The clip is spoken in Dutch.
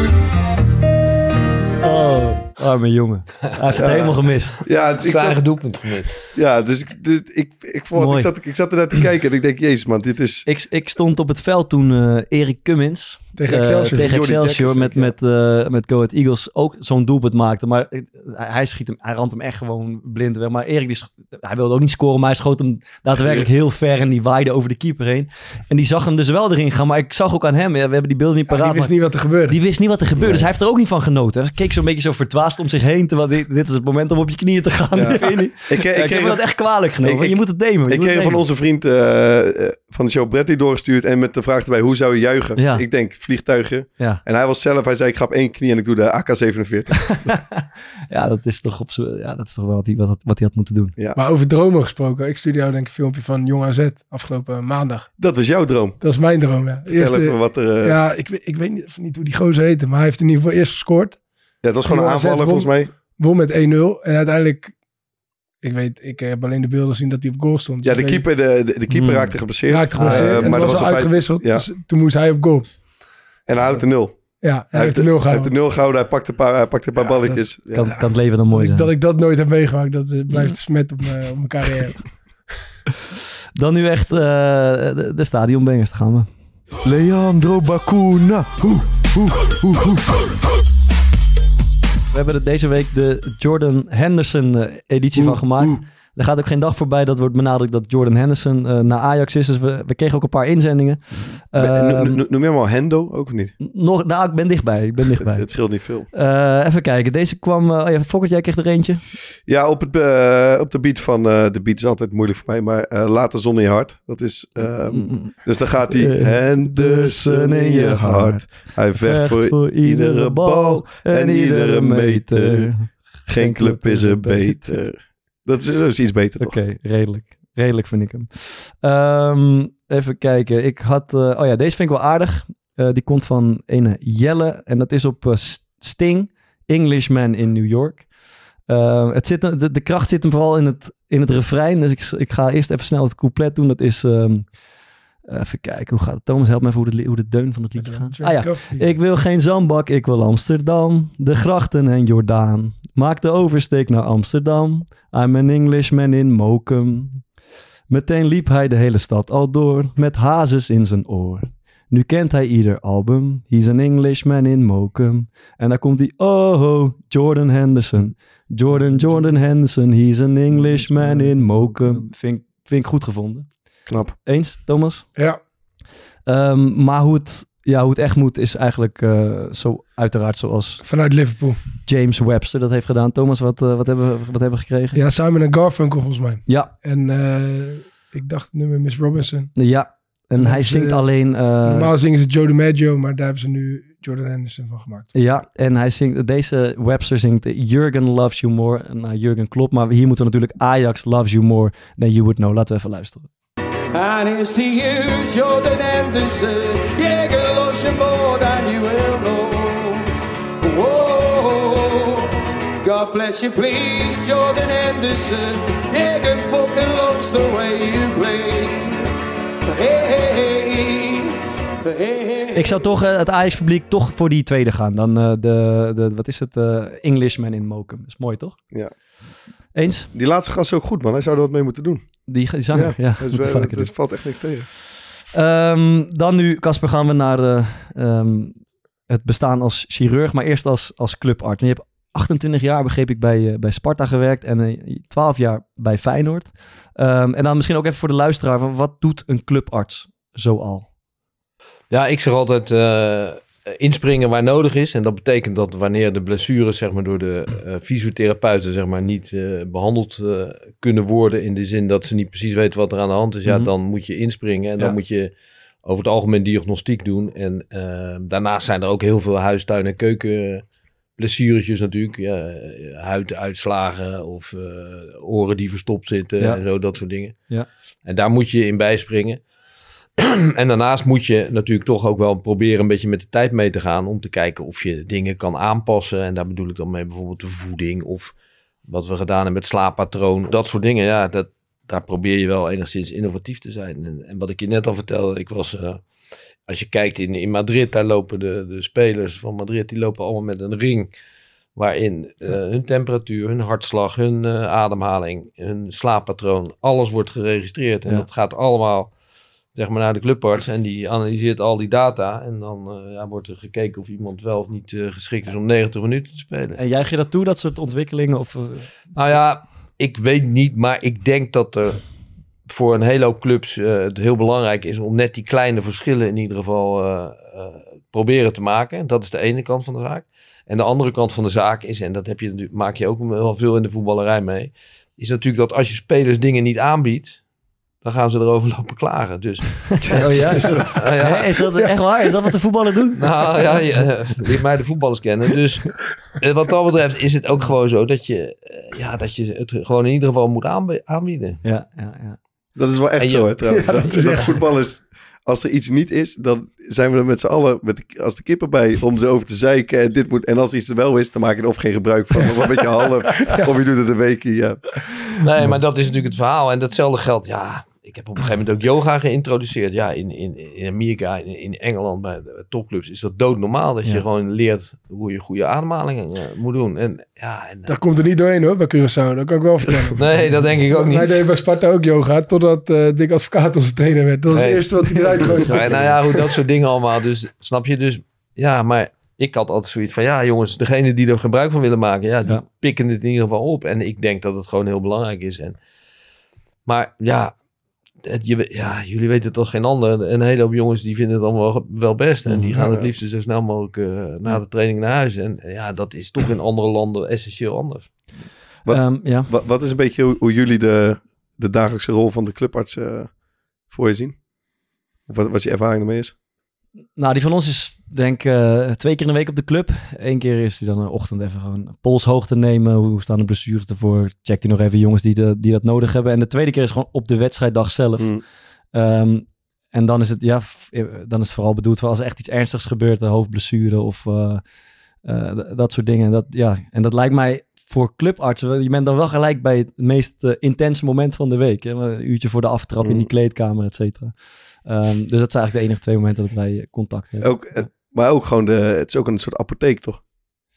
Oh, arme jongen. Hij heeft het helemaal gemist. Ja, dus ik Zijn zat, eigen doelpunt gemist. ja, dus ik, dus ik, ik, vond, Mooi. ik, zat, ik zat er naar te kijken en ik denk, jezus man, dit is... Ik, ik stond op het veld toen eh Erik Cummins Tegen eh, Excelsior. tegen Excelsior met, met, eh met Go Ahead Eagles ook zo'n doelpunt maakte. Maar hij, hij schiet hem, hij rant hem echt gewoon blind weg. Maar Erik, die, hij wilde ook niet scoren, maar hij schoot hem daadwerkelijk heel ver en die waaide over de keeper heen. En die zag hem dus wel erin gaan, maar ik zag ook aan hem, ja, we hebben die beelden niet Ja, paraat, die wist maar niet wat er gebeurde. die wist niet wat er gebeurde. Dus hij heeft er ook niet van genoten. Hij keek zo'n beetje zo om zich heen, terwijl dit, dit is het moment om op je knieën te gaan. Ja. Vind? Ik, Ja, ik, ik heb dat echt kwalijk genomen. Ik- je moet het nemen. ik kreeg van onze vriend eh, eh, van de show Bradley doorgestuurd en met de vraag erbij, hoe zou je juichen? Ja. Ik denk, vliegtuigen. Ja. En hij was zelf, hij zei, ik ga op één knie en ik doe de AK-47. ja, dat is toch, op z'n- ja, dat is toch wel wat hij, wat, wat hij had moeten doen. Maar over dromen gesproken. Ik stuurde jou denk ik een filmpje van Jong AZ afgelopen maandag. Dat was jouw droom. Dat is mijn droom, ja. Vertel Eerste- even wat er... eh, ja. ja, ik, weet- ik weet niet, of niet hoe die gozer heette, maar hij heeft in ieder geval eerst gescoord. Het was gewoon een aanvaller won. volgens mij. Won met 1-0. En uiteindelijk, ik weet, ik heb alleen de beelden gezien dat hij op goal stond. Ja, de keeper, de, de, de keeper Hmm. raakte geblesseerd. raakte geblesseerd Eh, en maar was, dat al feit- uitgewisseld. Ja. Dus toen moest hij op goal. En hij houdt de nul. Ja, hij, heeft de nul Hij heeft gehouden. de nul gehouden, hij pakt een paar, hij pakt een paar Ja, balletjes. Ja. Kan, kan het leven dan mooi dat, ik, zijn. dat ik dat nooit heb meegemaakt, dat eh, blijft een smet op mijn, op mijn carrière. Dan nu echt eh, de, de stadionbangers, gaan we. Leandro Bacuna. Hoe? We hebben er deze week de Jordan Henderson eh, editie van gemaakt. Er gaat ook geen dag voorbij dat wordt benadrukt dat Jordan Henderson eh, naar Ajax is. Dus we, we kregen ook een paar inzendingen. Ehm, no- Noem je hem al Hendo? Ook of niet? nog, nou, ik ben dichtbij. Ik ben dichtbij. het scheelt niet veel. Eh, even kijken. Deze kwam... oh ja, Fokkert, jij kreeg er eentje. Ja, op, het, op de beat van... de beat is altijd moeilijk voor mij, maar Laat de zon in je hart. Dat is... ehm, Mm, dus dan gaat hij... Henderson in je hart. Hij vecht voor, iedere bal en iedere meter. Geen club is er beter. Dat is dus iets beter, Oké, toch? redelijk. Redelijk vind ik hem. Ehm, even kijken. Ik had... eh, oh ja, deze vind ik wel aardig. Eh, die komt van ene Jelle. En dat is op eh, Sting. Englishman in New York. Ehm, het zit, de, de kracht zit hem vooral in het, in het refrein. Dus ik, ik ga eerst even snel het couplet doen. Dat is... ehm, even kijken, hoe gaat het? Thomas, help me even hoe de, hoe de deun van het liedje gaat. Ah ja, ik wil geen zandbak, ik wil Amsterdam. De grachten en Jordaan. Maak de oversteek naar Amsterdam. I'm an Englishman in Mokum. Meteen liep hij de hele stad al door. Met hazes in zijn oor. Nu kent hij ieder album. He's an Englishman in Mokum. En daar komt hij. Oh, Jordan Henderson. Jordan, Jordan Henderson. He's an Englishman in Mokum. Vind, vind ik goed gevonden. Knap. Eens, Thomas? Ja, Ehm, maar hoe het, ja, hoe het echt moet is eigenlijk eh, zo uiteraard zoals vanuit Liverpool. James Webster dat heeft gedaan. Thomas, wat, eh, wat, hebben, we- wat hebben we gekregen? Ja, Simon en Garfunkel volgens mij. Ja, En eh, ik dacht nummer Miss Robinson. ja. En Dat hij zingt alleen... Normaal zingen ze Joe DiMaggio, maar daar hebben ze nu Jordan Henderson van gemaakt. ja, en hij zingt, deze Webster zingt Jurgen loves you more. Nou, Jurgen klopt, maar hier moeten we natuurlijk Ajax loves you more than you would know. Laten we even luisteren. And it's to you, Jordan Anderson. Yeah, girl, ocean more than you will know. Whoa, God bless you, please, Jordan Anderson. Yeah, good fucking loves the way you play. Hey, hey, hey. Ik zou toch eh, het Ajax-publiek toch voor die tweede gaan. Dan eh, de, de, wat is het, eh, Englishman in Mokum. Dat is mooi, toch? Ja. Eens? Die laatste gast is ook goed, man. Hij zou er wat mee moeten doen. Die, die zanger, ja. Dus, dus valt echt niks tegen. Ehm, dan nu, Casper, gaan we naar eh, ehm, het bestaan als chirurg, maar eerst als, als clubarts. En je hebt 28 jaar, begreep ik, bij, eh, bij Sparta gewerkt en eh, 12 jaar bij Feyenoord. Ehm, en dan misschien ook even voor de luisteraar, van wat doet een clubarts zoal? Ja, ik zeg altijd eh, inspringen waar nodig is. En dat betekent dat wanneer de blessures zeg maar, door de eh, fysiotherapeuten zeg maar, niet eh, behandeld eh, kunnen worden. In de zin dat ze niet precies weten wat er aan de hand is. Ja, Mhm. dan moet je inspringen. En dan moet je over het algemeen diagnostiek doen. En eh, daarnaast zijn er ook heel veel huistuin- en keuken blessuretjes natuurlijk. Ja, eh, huiduitslagen of eh, oren die verstopt zitten Ja. en zo, dat soort dingen. Ja. En daar moet je in bijspringen. en daarnaast moet je natuurlijk toch ook wel proberen een beetje met de tijd mee te gaan. Om te kijken of je dingen kan aanpassen. En daar bedoel ik dan mee bijvoorbeeld de voeding. Of wat we gedaan hebben met slaappatroon. Dat soort dingen. Ja, dat, daar probeer je wel enigszins innovatief te zijn. En, en wat ik je net al vertelde. Ik was, eh, als je kijkt in, in Madrid. Daar lopen de, de spelers van Madrid. Die lopen allemaal met een ring. Waarin eh, hun temperatuur, hun hartslag, hun eh, ademhaling, hun slaappatroon. Alles wordt geregistreerd. En Ja. dat gaat allemaal zeg maar naar de clubarts en die analyseert al die data. En dan eh, ja, wordt er gekeken of iemand wel of niet eh, geschikt is om 90 minuten te spelen. En juich je dat toe, dat soort ontwikkelingen? Of, eh, Nou ja, ik weet niet, maar ik denk dat er voor een hele hoop clubs het heel belangrijk is om net die kleine verschillen in ieder geval proberen te maken. Dat is de ene kant van de zaak. En de andere kant van de zaak is, en dat heb je, maak je ook wel veel in de voetballerij mee, is natuurlijk dat als je spelers dingen niet aanbiedt, dan gaan ze erover lopen klagen. Dus oh ja? nou ja, is dat echt waar? Is dat wat de voetballer doet? nou ja, je, eh, mij de voetballers kennen. Dus eh, wat dat betreft is het ook gewoon zo dat je, eh, ja, dat je het gewoon in ieder geval moet aanbi- aanbieden. Ja, ja, ja. Dat is wel echt je- zo, hè, trouwens. Ja, dat, voetballers, als er iets niet is, dan zijn we er met z'n allen met de, als de kippen bij om ze over te zeiken. En, dit moet, en als iets er wel is, dan maak je er of geen gebruik van, of een beetje half. Of je doet het een weekje, ja. Nee, maar dat is natuurlijk het verhaal. En datzelfde geldt, ja, ik heb op een gegeven moment ook yoga geïntroduceerd. Ja, in, in, in Amerika, in, in Engeland, bij de topclubs is dat doodnormaal. Dat Ja. je gewoon leert hoe je goede ademhalingen eh, moet doen. En ja, en, eh, Daar komt er niet doorheen hoor, bij Curaçao. Dat kan ik wel vertellen. nee, dat denk ik ook Hij niet. deed bij Sparta ook yoga, totdat eh Dick Advocaat onze trainer werd. Dat was Nee. het eerste wat hij eruit gooide. Nou ja, hoe dat soort dingen allemaal. Dus snap je? Dus ja, maar ik had altijd zoiets van, ja jongens, degene die er gebruik van willen maken, ja, die Ja. pikken het in ieder geval op. En ik denk dat het gewoon heel belangrijk is. En, maar ja, het, je, we- ja, jullie weten het als geen ander. Een hele hoop jongens die vinden het allemaal wel, best. En die gaan het liefst zo snel mogelijk eh, na de training naar huis. En eh, ja, dat is toch in andere landen essentieel anders. Wat- Ehm, ja. Wat, wat is een beetje hoe, hoe jullie de, de dagelijkse rol van de clubarts eh, voor je zien? Of wat, wat je ervaring ermee is? Nou, die van ons is denk ik eh, twee keer in de week op de club. Eén keer is hij dan een ochtend even gewoon polshoogte nemen. Hoe staan de blessures ervoor? Checkt hij nog even jongens die, de, die dat nodig hebben. En de tweede keer is gewoon op de wedstrijddag zelf. Mm. Ehm, en dan is het ja, eh, dan is het vooral bedoeld voor als er echt iets ernstigs gebeurt, een hoofdblessure of eh, dat soort dingen. Dat, ja, en dat lijkt mij voor clubartsen, je bent dan wel gelijk bij het meest intense moment van de week. Hè? Een uurtje voor de aftrap in die Mm. kleedkamer, et cetera. Ehm, dus dat zijn eigenlijk de enige twee momenten dat wij contact hebben. Ook, eh, maar ook gewoon, de, het is ook een soort apotheek, toch?